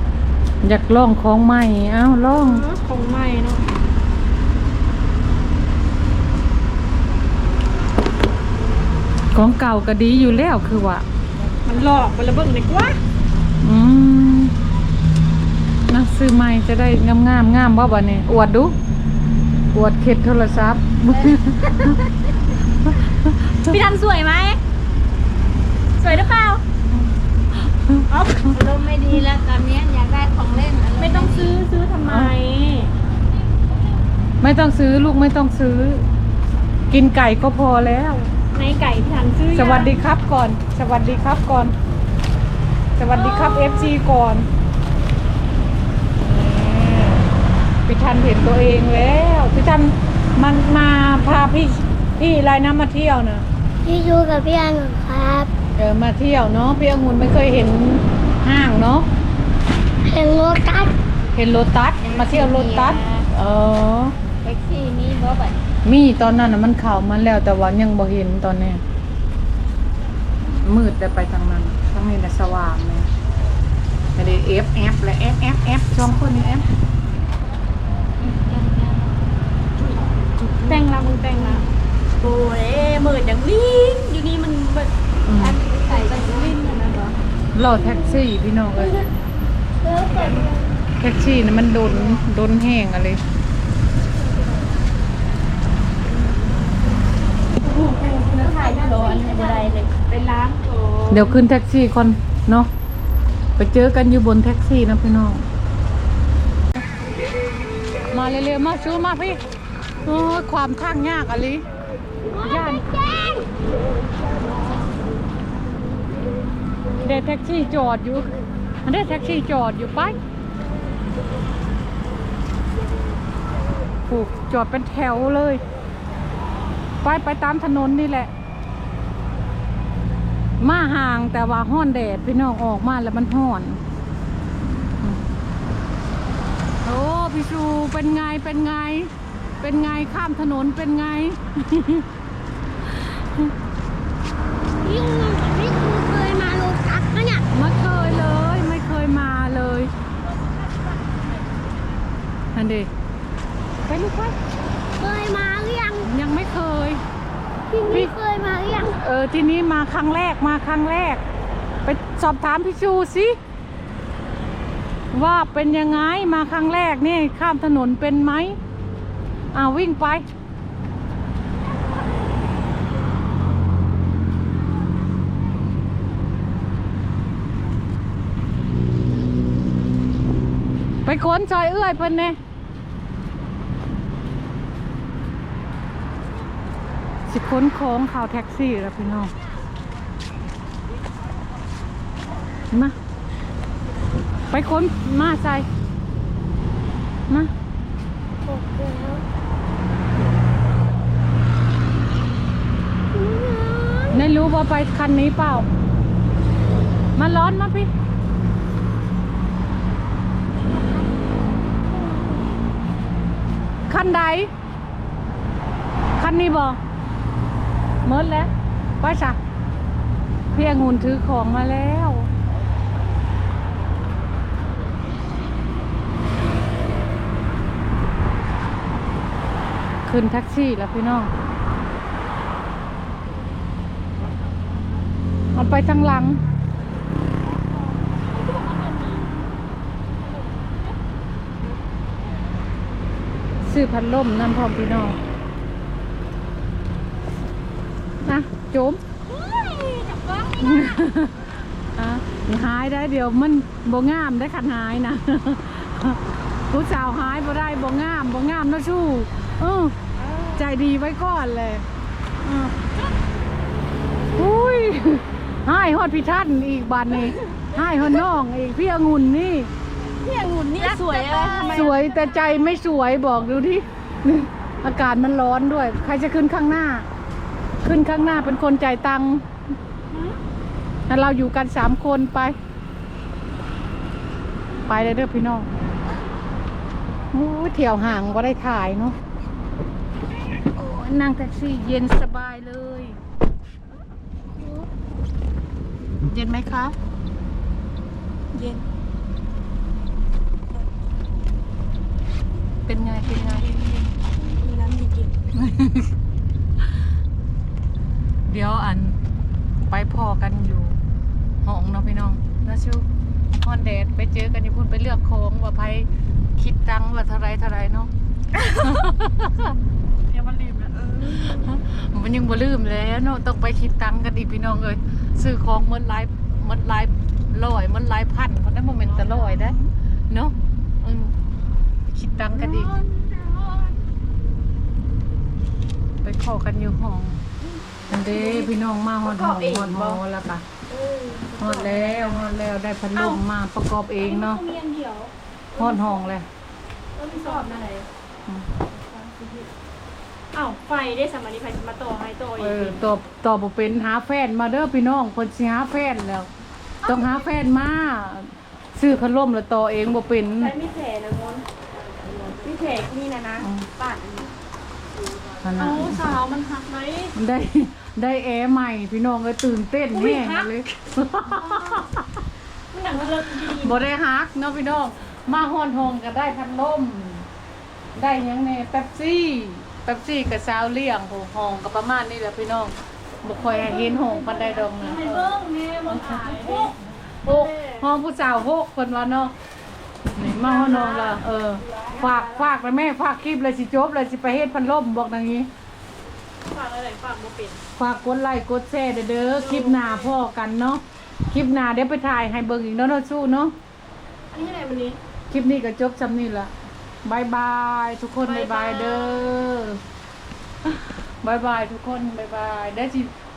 อยากลองของใหม่ เอ้าลอง ของใหม่เนาะของเก่าก็ดีอยู่แล้วคือว่า มันหลอกมันระเบิดเลยกว่า อืมนะซื้อใหม่จะได้งามงามๆงามบ่บ่เนี่ยอวดดู อวดเข็ดโทรศัพท์ พี่ทันสวยไหม สวยหรือเปล่า เอาลมไม่ดีแล้วตอนนี้อยากได้ของเล่นอะไรไม่ต้องซื้อซื้อทำไม ไม่ต้องซื้อลูกไม่ต้องซื้อ กินไก่ก็พอแล้ว ในไก่พี่ทันซื้อสวัสดีครับก่อน สวัสดีครับก่อน สวัสดีครับ FC ก่อนพี่ทันเห็นตัวเองแล้วพี่ทันมันมาพาพี่พี่อะไรนะมาเที่ยวนะพี่ยูกับพี่อันครับ เออมาเที่ยวเนาะพี่องุ่นไม่เคยเห็นห้างเนาะเห็นโลตัสเห็นโลตัสมาเที่ยวโลตัสเอเออแท็กซี่นี้บ่บัดมีตอนนั้นน่ะมันเข้ามาแล้วแต่ว่ายังบ่เห็นตอนนี้มืดแต่ไปทางนั้นทางนี้น่ะสว่างเลยไม่ได้ F F และ F F F สองคนนี้ F แต่งละมึงแต่งละโอ้ยหมื่นอย่างลิ้นอยู่นี่มันเบิดอืมอัน ใส่เป็นลิ้นนะเนาะรอแท็กซี่พี่น้องเอ้ยแท็กซี่นะมันโดนโดนแห้งอะไรเนื้อไข่ร้อนไม่ไรเลยไปล้างตัวเดี๋ยวขึ้นแท็กซี่ก่อนเนาะไปเจอกันอยู่บนแท็กซี่นะพี่น้อง มาเร็วๆมาชูมาพี่โอ้ความทางยากอะไรย่าน เด็กแท็กซี่จอดอยู่อันเด็กแท็กซี่จอดอยู่ไปผูกจอดเป็นแถวเลย ไปไปตามถนนนี่แหละ มาห่างแต่ว่าห้อนแดดพี่น้องออกมาแล้วมันห้อนโอ้พี่ชูเป็นไงเป็นไง เป็นไงข้ามถนนเป็นไง ยิ่งงงกับพี่ครูเคยมาโลตัสปะเนี่ย ไม่เคยเลย ไม่เคยมาเลยอัน เดไปลูกไปเคยมาหรือยังยังไม่เคยพี่นี่เคยมาหรือยังเออที่นี้มาครั้งแรกมาครั้งแรก ไปสอบถามพี่ชูสิว่าเป็นยังไงมาครั้งแรกนี่ข้ามถนนเป็นไหมอ่าวิ่งไปไปขนซอยเอื้อยเพิ่นเน่ สิขนของข่าวแท็กซี่แล้วพี่น้องมาไปขนมาใส่มาหกแล้วไม่รู้ว่าไปคันนี้เปล่า มาร้อนมาพี่คันใดคันนี้บอก เมิดแล้วไปจ้ะเพียงหุ่นถือของมาแล้วขึ้นแท็กซี่แล้วพี่น้องมันไปทางหลัง ซื้อพัดลมนั่นพร้อมพี่น้องนะโจมอะหายได้เดี๋ยวมันบ่งามได้ขันหายนะผู้สาวหายบ่ได้บ่งามบ่งามนะชู้เออใจดีไว้ก่อนเลยอะอุ้ยหายฮอดพี่ท่านอีกบานนี้หายฮอดน้องอีกพี่องุ่นนี่พี่องุ่นนี่สวยอะไรทำไมสวยแต่ใจไม่สวยบอกดูที่อากาศมันร้อนด้วย ใครจะขึ้นข้างหน้า ขึ้นข้างหน้าเป็นคนจ่ายตังค์แล้วเราอยู่กันสามคนไป ไปเลยเด้อพี่น้องโอ้ยเที่ยวห่างก็ได้ถ่ายเนาะโอ้ยนั่งแท็กซี่เย็นสบายเลย เย็นไหมคะ เย็น เป็นไง เป็นไงมีน้ำมีกิน เดี๋ยวอันไปพอกันอยู่ห้องเนาะพี่น้องนะชูฮอนแดดไปเจอกันที่พุ่นไปเลือกของว่าไพคิดตังค์ว่าเท่าไรเท่าไรเนาะเดี๋ยวมันลืมแล้วเออมันยังบ่ลืมแล้วเนาะต้องไปคิดตังค์กันอีกพี่น้องเอ้ยซื้อของเหมันหลายเหมันหลายร้อยเหมันหลายพันเพราะนั้นโมเมนต์แต่ร้อยได้เนาะอืมคิดตังค์กันอีกไปขอกันอยู่ห้อง อันเด้พี่น้องมาฮอดห้องฮอดหอแล้วปะฮอดแล้วฮอดแล้วได้พัดลมมาประกอบเองเนาะเมียนเดียวฮอดห้องเลยแล้วมีสอบนั่นไหนอืมอ้าวไฟได้สมัยนี้ไฟมาต่อให้ต่อเออีอกตอบตอบบ่เป็นหาแฟนมาเด้อพี่น้องคนสิหาแฟนแล้ว ต้องหาแฟนมาซื้อพัดลมแล้วต่อเองบ่เป็นใช้มีแผลนะมนมีแผลกนี่นะนะอ๋อบ้านอันนี้ นั่นเอาน่ะสาวมันหักไหม ได้ได้แอร์ใหม่ พี่น้องเลยตื่นเต้นอุ๊ยแน่ฮัก เลยมันหนังเลิศดีบ่ได้ฮักเนาะพี่น้องมาฮ้อนห้องก็ได้พัดลมได้หยังแน่เป๊ปซี่เป๊ปซี่กับซาวเลี้ยงโหห้องก็ประมาณนี้แหละพี่น้องบ่ค่อยให้เห็นห้องปานใดดอกนะให้เบิ้งแม่มาขายโอ้โอ้ห้องผู้สาวโฮกเพิ่นว่าเนาะ นี่มาฮ้อนห้องละเออ ฝากฝากแล้วแม่ฝากคลิปเลยสิจบเลยสิไปเฮ็ดพัดลมบอกดังนี้ ฝากอะไรฝากบ่เป็นฝากกดไลค์กดแชร์เด้อคลิปหน้าพ่อกันเนาะคลิปหน้าเดี๋ยวไปถ่ายให้เบิ่งอีกเนาะเนาะสู้เนาะอันนี้อะไรวันนี้ คลิปนี้ก็จบจำนี่ละบายบายทุกคนบายบายเด้อบายบายทุกคนบายบายได้สิ